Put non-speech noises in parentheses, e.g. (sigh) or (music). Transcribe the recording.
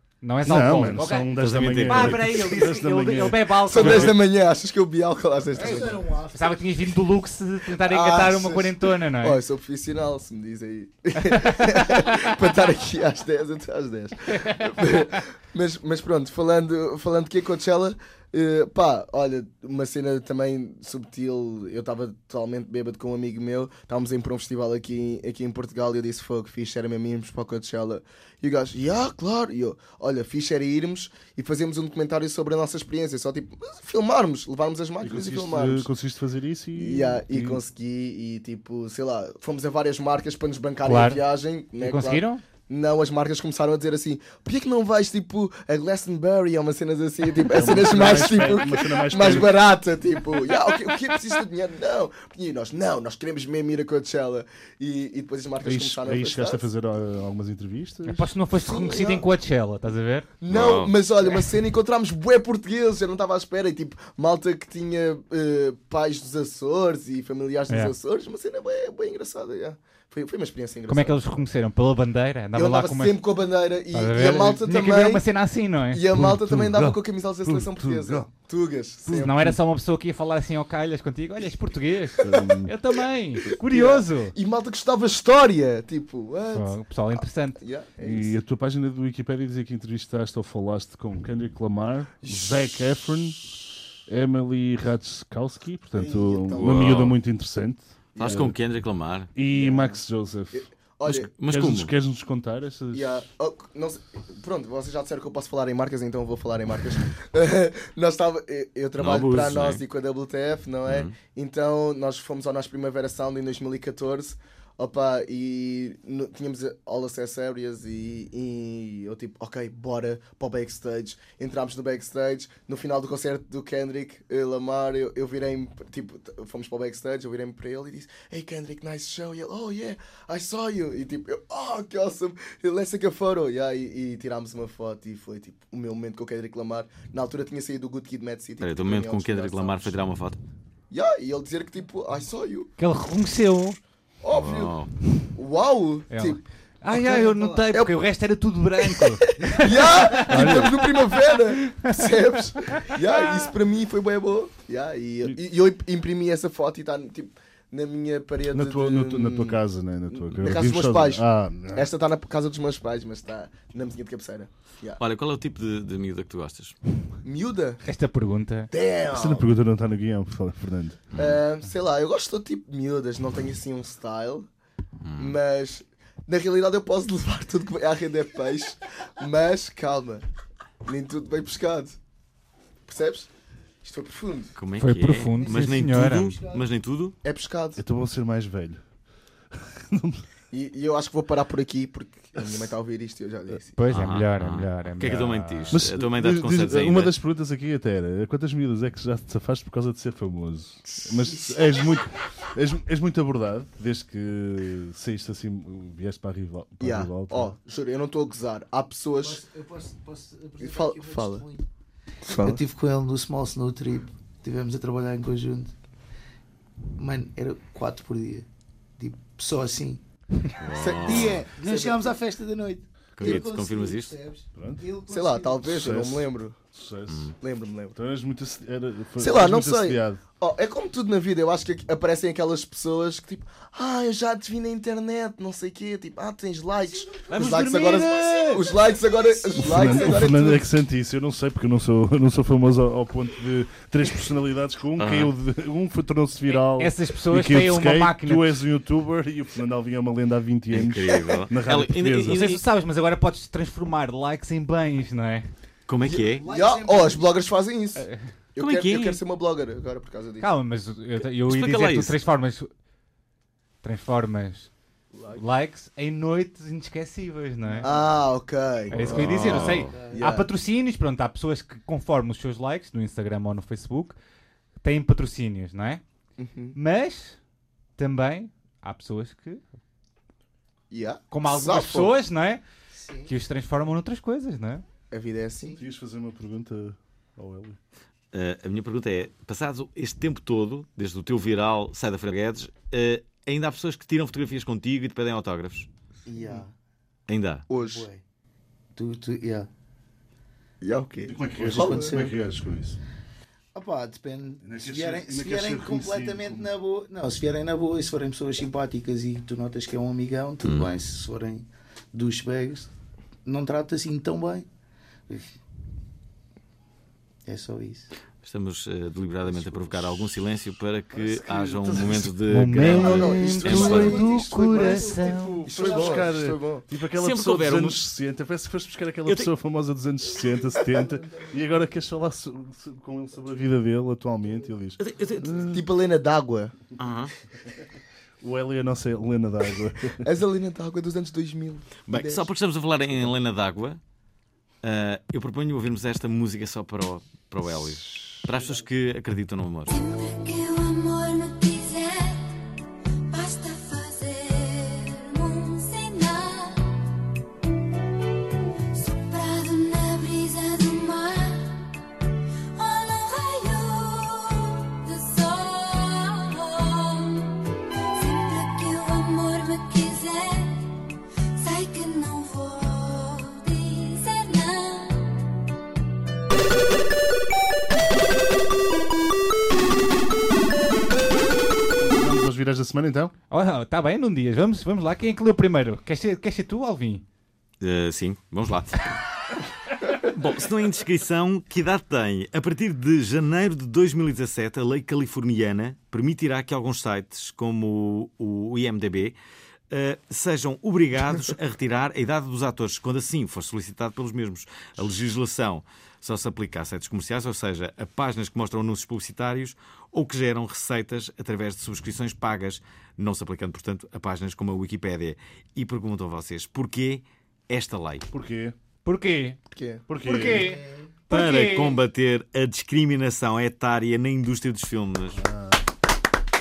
Não é Não, alcoólico. mano, Ok. são 10 da Estás a manhã. mentir. Ah, peraí, ele Dez disse da ele, manhã. ele bebe álcool. São 10 da manhã, achas que eu bebi álcool às 6 da Isso manhã? era um after. Pensava que tinhas vindo do luxo de tentar engatar Ah, uma sim. quarentona, não é? Oh, eu sou profissional, se me diz aí. (laughs) Para estar aqui às 10, até às 10. (laughs) mas, mas pronto, falando, falando que a Coachella, eh, pá, olha, uma cena também subtil. Eu estava totalmente bêbado com um amigo meu, estávamos a ir para um festival aqui, em- aqui em Portugal e eu disse: Fogo, fixe era mesmo irmos para a Coachella. E o gajo, yeah, claro. E eu, olha, fixe era irmos e fazermos um documentário sobre a nossa experiência, só tipo, filmarmos, levarmos as E máquinas e, filmarmos. conseguiste, conseguiste fazer isso e. Yeah, e e- consegui, e tipo, sei lá, fomos a várias marcas para nos bancarem Claro. a viagem. né, E claro. conseguiram? Não, as marcas começaram a dizer assim: porquê que não vais tipo a Glastonbury ou umas cenas assim, (laughs) tipo, as cenas mais, tipo, É uma cena mais mais, perto. barata, tipo, "Ya, o que o que é preciso de dinheiro? Não, e nós, não, nós queremos mesmo ir a Coachella. E, e depois as marcas Aí, começaram aí a chegaste a pensar, fazer ah, algumas entrevistas. Aposto que não foste Sim, é. reconhecido não. em Coachella, estás a ver? Não, Uau. mas olha, uma cena encontramos bué portugueses, eu não estava à espera, e tipo, malta que tinha eh, pais dos Açores e familiares dos É. Açores, uma cena bué, bué engraçada, yeah. foi, foi uma experiência engraçada. Como é que eles reconheceram? Pela bandeira? Andava eu lá andava com uma... sempre com a bandeira e, Estás a e a ver? malta Tinha que também, haver uma cena assim, não é? e a malta também andava Portugal. com camiselas da seleção portuguesa, Portugal. tugas, sempre. Não é- era só uma pessoa que ia falar assim ao calhas contigo, olha, és (laughs) português. eu também. Curioso. e malta que estudava história, tipo, what? Pô, pessoal, interessante. Yeah, é E isso. a tua página do Wikipedia dizia que entrevistaste ou falaste com Kendrick Lamar, Zac Efron, Emily Ratajkowski, portanto, Ei, então- uma Uau. miúda muito interessante, É. Estás com quem reclamar? e Max Joseph. Olha, Mas Queres-nos- como? Queres-nos contar essas? Yeah. Oh, não sei- Pronto, vocês já disseram que eu posso falar em marcas, então eu vou falar em marcas. (laughs) nós estava, eu, eu trabalho abuses, para a nós né? e com a WTF, não é? Então nós fomos ao nosso Primavera Sound em 2014. Opa, e no- tínhamos all access areas e, e eu tipo, ok, bora para o backstage. Entramos no backstage, no final do concerto do Kendrick eh, Lamar, eu, eu virei-me, tipo, t- fomos para o backstage, eu virei-me para ele e disse, hey Kendrick, nice show, e ele, oh yeah, I saw you, e tipo, eu, oh que awesome, let's take a photo, yeah, e, e tirámos uma foto e foi tipo o meu momento com o Kendrick Lamar, na altura tinha saído do Good Kid, Mad City. Espera, tipo, o momento Daniel com quem reclamar Desgraçados. foi tirar uma foto. Yeah, e ele dizer que tipo, I saw you, Que ele reconheceu. óbvio, Uau. Oh. uau, Ela. tipo, Ai, ai, eu notei, porque o resto era tudo branco. (laughs) Yeah! Tipo, estamos no primavera! Percebes? Yeah, isso para mim foi bem bom. Yeah, e, e- e eu imprimi essa foto e está tipo, na minha parede. Na tua, de- na, tua, na tua casa, né? na tua Na eu casa vi dos meus só- pais. Ah, não. Esta está na casa dos meus pais, mas está na mesinha de cabeceira. Olha, qual é o tipo de, de miúda que tu gostas? Miúda? Esta pergunta. Essa Damn! na pergunta não está no guião, por favor, Fernando. Ah, sei lá, eu gosto de todo tipo de miúdas, não tenho assim um style, mas na realidade eu posso (laughs) levar tudo que vai à rede é peixe, mas calma, nem tudo bem pescado. Percebes? Isto foi profundo. Como é Foi que é? profundo, mas sim, nem senhora. tudo. Mas nem tudo. É pescado. Então vou ser mais velho. E, e eu acho que vou parar por aqui porque a minha mãe está a ouvir isto e eu (laughs) já disse. Pois é, Ah, melhor, é ah. melhor. é O que é que a tua mãe te melhor. diz? a tua mãe dá-te diz- conselhos é? diz- ainda? Uma das perguntas aqui até era quantas miúdas é que já te safaste por causa de ser famoso? Mas és muito, és, és muito abordado desde que saíste assim, vieste para a rival. Para a Yeah. Oh. Rivalta. Ó, juro, eu não estou a gozar. Há pessoas. Posso- Eu posso, posso apresentar Fala- aqui o meu fala. testemunho? Eu estive com ele no Small Snow Trip, estivemos a trabalhar em conjunto. Mano, era 4 por dia. Tipo, só assim. tipo, E é, nós chegámos à festa da noite. Que Ele tu confirmas conseguiu, isto? percebes? Pronto. Ele Sei lá, conseguiu. talvez, eu não me lembro. Sucesso. Hum. Lembro-me, lembro. Então eras muito assedi- era, foi- Sei lá, eras não muito sei. assediado. Oh, é como tudo na vida, eu acho que aqui- aparecem aquelas pessoas que tipo, ah, eu já te vi na internet, não sei o quê, tipo, ah, tens likes. os likes agora. Os likes agora. Os likes Fernando- o agora. é Fernando tudo. é que sente isso, eu não sei porque eu não sou, (laughs) eu não sou famoso ao, ao ponto de três personalidades que um caiu de, um foi- tornou-se viral Essas e pessoas caiu de têm uma skate, máquina. tu és um youtuber e o Fernando Alvim é uma lenda há 20 anos (laughs) Incrível. Ela- na rádio ainda- portuguesa. Não sei se tu sabes, mas agora podes transformar likes em bens, não é? Como é que é? Yeah, oh, as bloggers fazem isso. Eu, Como é quero, que é? eu quero ser uma blogger agora por causa disso. Calma, mas eu, eu ia Explica dizer lá que tu isso. transformas. Transformas likes em noites inesquecíveis, não é? Ah, ok. Ah, É isso que eu ia dizer, eu sei. Há Yeah. patrocínios, pronto, há pessoas que, conforme os seus likes no Instagram ou no Facebook, têm patrocínios, não é? Uhum. Mas também há pessoas que, Yeah. como há algumas Safam. pessoas, não é? Sim. Que os transformam noutras coisas, não é? A vida é assim. Podias fazer uma pergunta ao Hélio? Ah, a minha pergunta é: passado este tempo todo, desde o teu viral, sai da Fernanda Guedes, ah, ainda há pessoas que tiram fotografias contigo e te pedem autógrafos? Yeah, Ainda há. Hoje. bué. Tu, tu, yeah. E é o quê? Como é que reages- aconteceu. como é que reages com isso? Opa, depende. Ainda Se queres vierem, ser- ainda se queres vierem ser completamente reconhecido na boa. Não, se vierem na boa e se forem pessoas simpáticas e tu notas que é um amigão, tudo bem. Se forem dos bags, não trata assim tão bem. É só isso. Estamos ah, deliberadamente a provocar algum silêncio para que haja um momento de. Momento. grande- Não, não, isto É foi bom. bom. Isto foi tipo bom. Isto Tipo, foi buscar, eh, Isto foi bom. tipo aquela Sempre que pessoa dos houver um- anos 60, parece que foste buscar aquela Eu tenho- pessoa famosa dos anos 60, 70 e agora queres falar so- so- com ele sobre a vida dele atualmente e ele diz Eu te- eu te- Tipo a Lena d'Água. Aham. o Hélio é a nossa Helena d'Água. És a Lena d'Água dos anos 2000. Bem, só porque estamos a falar em Helena d'Água, ah, eu proponho ouvirmos esta música só para o, para o Hélio. Para as pessoas que acreditam no amor. Que o amor me quiser, basta fazer um sinal soprado na brisa do mar oh, ou num raio de sol. Sempre que o amor me quiser, sei que não vou dizer não. Vamos aos virais da semana então? Oh, tá bem, num dia. Vamos, vamos lá. Quem é que leu primeiro? Queres ser, queres ser tu, Alvin? Uh, sim, vamos lá. Bom, se não é indiscrição, que idade tem? A partir de janeiro de 2017, a lei californiana permitirá que alguns sites, como o o IMDB, uh, sejam obrigados a retirar a idade dos atores, quando assim for solicitado pelos mesmos. A legislação só se aplica a sites comerciais, ou seja, a páginas que mostram anúncios publicitários ou que geram receitas através de subscrições pagas, não se aplicando, portanto, a páginas como a Wikipédia. E perguntam vocês, porquê esta lei? Porquê? Porquê? Porquê? Porquê? Porquê? para Porquê? combater a discriminação etária na indústria dos filmes.